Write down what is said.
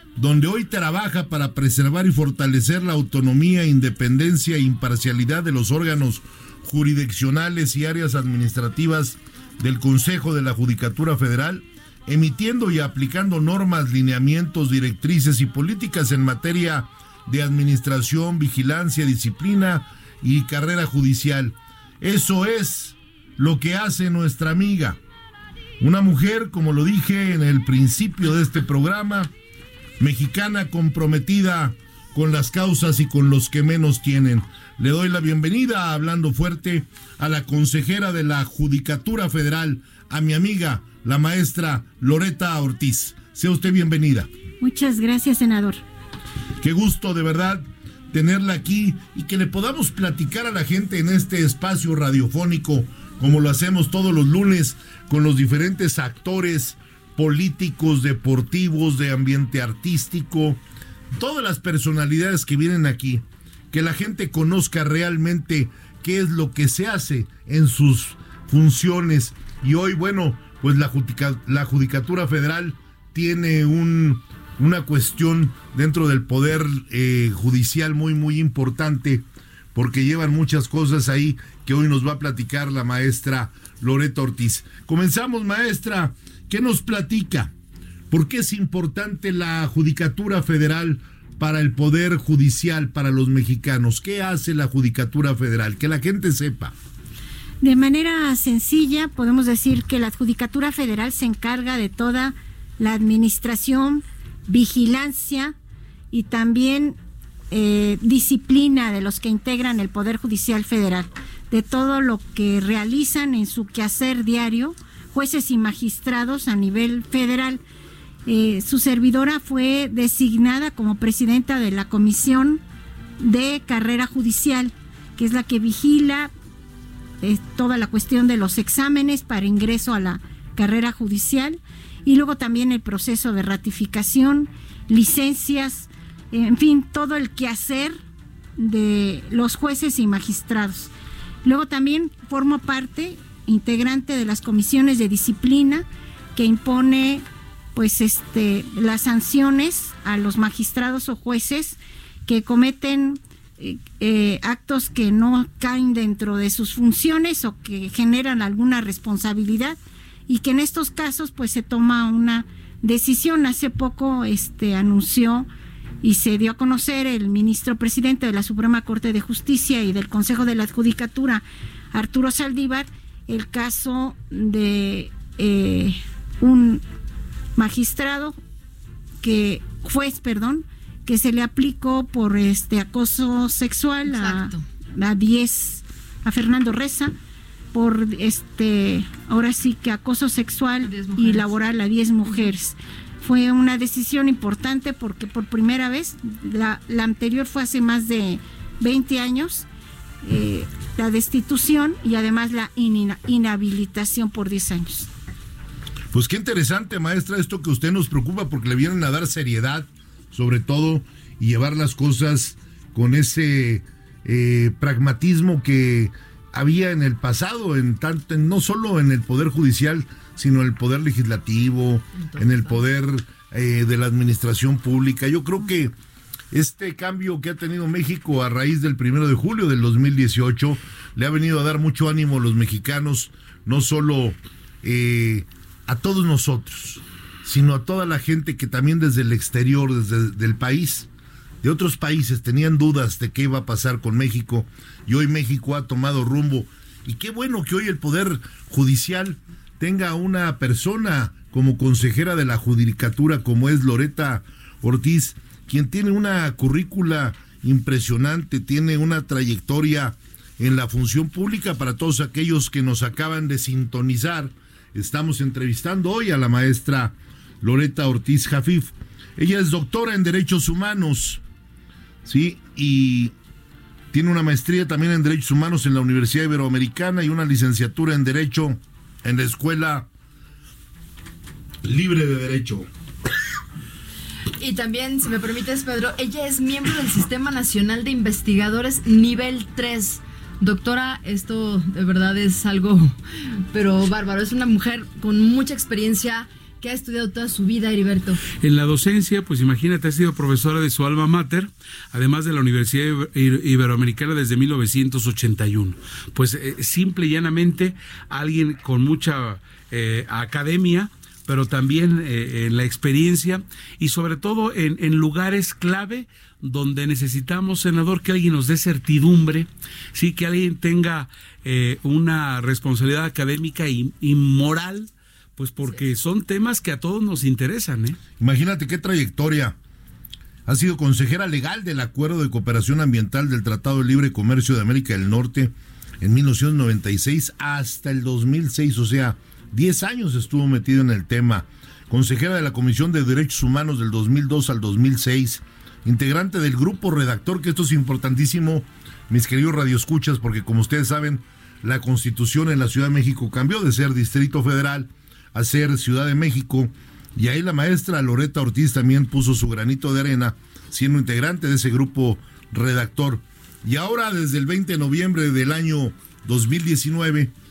donde hoy trabaja para preservar y fortalecer la autonomía, independencia e imparcialidad de los órganos jurisdiccionales y áreas administrativas del Consejo de la Judicatura Federal, emitiendo y aplicando normas, lineamientos, directrices y políticas en materia de administración, vigilancia, disciplina y carrera judicial. Eso es lo que hace nuestra amiga. Una mujer, como lo dije en el principio de este programa, mexicana comprometida con las causas y con los que menos tienen. Le doy la bienvenida, hablando fuerte, a la consejera de la Judicatura Federal, a mi amiga, la maestra Loreta Ortiz. Sea usted bienvenida. Muchas gracias, senador. Qué gusto de verdad tenerla aquí y que le podamos platicar a la gente en este espacio radiofónico, como lo hacemos todos los lunes, con los diferentes actores políticos, deportivos, de ambiente artístico, todas las personalidades que vienen aquí, que la gente conozca realmente qué es lo que se hace en sus funciones. Y hoy, bueno, pues la, la Judicatura Federal tiene un, una cuestión dentro del poder eh, judicial muy, muy importante, porque llevan muchas cosas ahí que hoy nos va a platicar la maestra Loreto Ortiz. Comenzamos, maestra. ¿Qué nos platica? ¿Por qué es importante la Judicatura Federal para el Poder Judicial, para los mexicanos? ¿Qué hace la Judicatura Federal? Que la gente sepa. De manera sencilla, podemos decir que la Judicatura Federal se encarga de toda la administración, vigilancia y también eh, disciplina de los que integran el Poder Judicial Federal, de todo lo que realizan en su quehacer diario jueces y magistrados a nivel federal. Eh, su servidora fue designada como presidenta de la Comisión de Carrera Judicial, que es la que vigila eh, toda la cuestión de los exámenes para ingreso a la carrera judicial y luego también el proceso de ratificación, licencias, en fin, todo el quehacer de los jueces y magistrados. Luego también formo parte integrante de las comisiones de disciplina que impone pues este las sanciones a los magistrados o jueces que cometen eh, eh, actos que no caen dentro de sus funciones o que generan alguna responsabilidad y que en estos casos pues se toma una decisión. Hace poco este anunció y se dio a conocer el ministro presidente de la Suprema Corte de Justicia y del Consejo de la Judicatura Arturo Saldívar el caso de eh, un magistrado que juez, perdón, que se le aplicó por este acoso sexual a, a 10 a Fernando Reza por este ahora sí que acoso sexual y laboral a 10 mujeres. Fue una decisión importante porque por primera vez, la, la anterior fue hace más de 20 años, eh, la destitución y además la inhabilitación por 10 años. Pues qué interesante, maestra, esto que usted nos preocupa porque le vienen a dar seriedad, sobre todo, y llevar las cosas con ese eh, pragmatismo que había en el pasado, en tanto, no solo en el poder judicial, sino en el poder legislativo, en el poder eh, de la administración pública. Yo creo que este cambio que ha tenido México a raíz del primero de julio del 2018 le ha venido a dar mucho ánimo a los mexicanos, no solo eh, a todos nosotros, sino a toda la gente que también desde el exterior, desde el país, de otros países, tenían dudas de qué iba a pasar con México y hoy México ha tomado rumbo. Y qué bueno que hoy el Poder Judicial tenga una persona como consejera de la Judicatura como es Loreta Ortiz, quien tiene una currícula impresionante, tiene una trayectoria en la función pública para todos aquellos que nos acaban de sintonizar. Estamos entrevistando hoy a la maestra Loreta Ortiz Jafif. Ella es doctora en Derechos Humanos, ¿sí? Y tiene una maestría también en Derechos Humanos en la Universidad Iberoamericana y una licenciatura en Derecho en la Escuela Libre de Derecho. Y también, si me permites, Pedro, ella es miembro del Sistema Nacional de Investigadores nivel 3. Doctora, esto de verdad es algo, pero bárbaro. Es una mujer con mucha experiencia que ha estudiado toda su vida, Heriberto. En la docencia, pues imagínate, ha sido profesora de su alma mater, además de la Universidad Iberoamericana desde 1981. Pues eh, simple y llanamente, alguien con mucha eh, academia, pero también eh, en la experiencia y sobre todo en, lugares clave donde necesitamos, senador, que alguien nos dé certidumbre, sí, que alguien tenga una responsabilidad académica y, moral, pues porque son temas que a todos nos interesan. ¿eh? Imagínate qué trayectoria. Ha sido consejera legal del Acuerdo de Cooperación Ambiental del Tratado de Libre Comercio de América del Norte en 1996 hasta el 2006, o sea, 10 años estuvo metido en el tema, consejera de la Comisión de Derechos Humanos del 2002 al 2006, integrante del grupo redactor, que esto es importantísimo, mis queridos radioescuchas, porque como ustedes saben, la constitución en la Ciudad de México cambió de ser Distrito Federal a ser Ciudad de México, y ahí la maestra Loreta Ortiz también puso su granito de arena, siendo integrante de ese grupo redactor. Y ahora, desde el 20 de noviembre del año 2019,